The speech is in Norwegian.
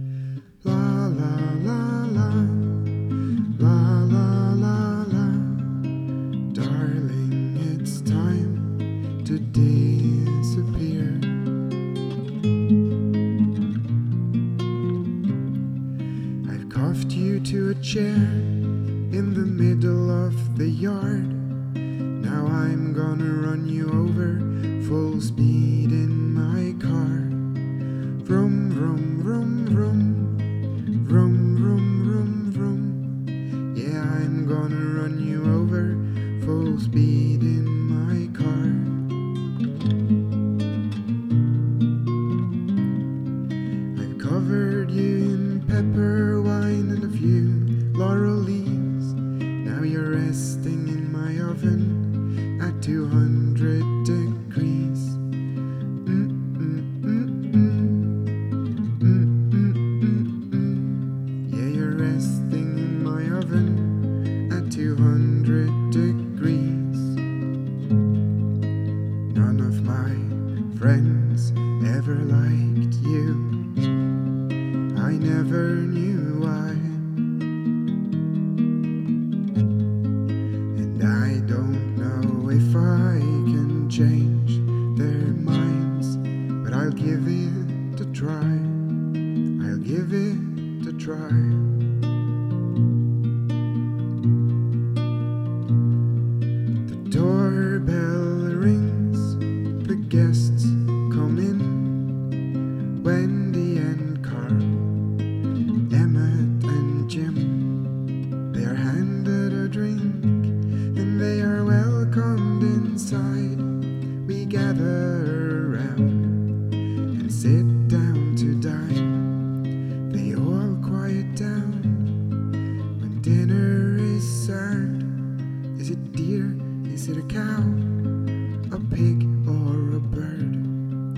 La la la la, la la la la. Darling, it's time to disappear. I've cuffed you to a chair in the middle of the yard. Now I'm gonna run you over full speed in my car. Vroom, vroom, vroom, vroom. Vroom, vroom, vroom, vroom. Yeah, I'm gonna run you over full speed in my car. I've covered you in pepper wine and a few laurel leaves. Now you're resting in my oven at 200 degrees. Mm-mm-mm-mm. Mm-mm-mm-mm. Yeah, you're resting in my oven at 200 degrees. None of my friends ever liked you. I never knew why. And I don't know if I can change their minds, but I'll give it a try. I'll give it a try. The doorbell rings, the guests come in. Wendy and Carl. Emmett and Jim. They are handed a drink and they are welcomed inside. We gather around and sit down to dine. They all quiet down when dinner is served. Is it deer? Is it a cow? A pig or a bird?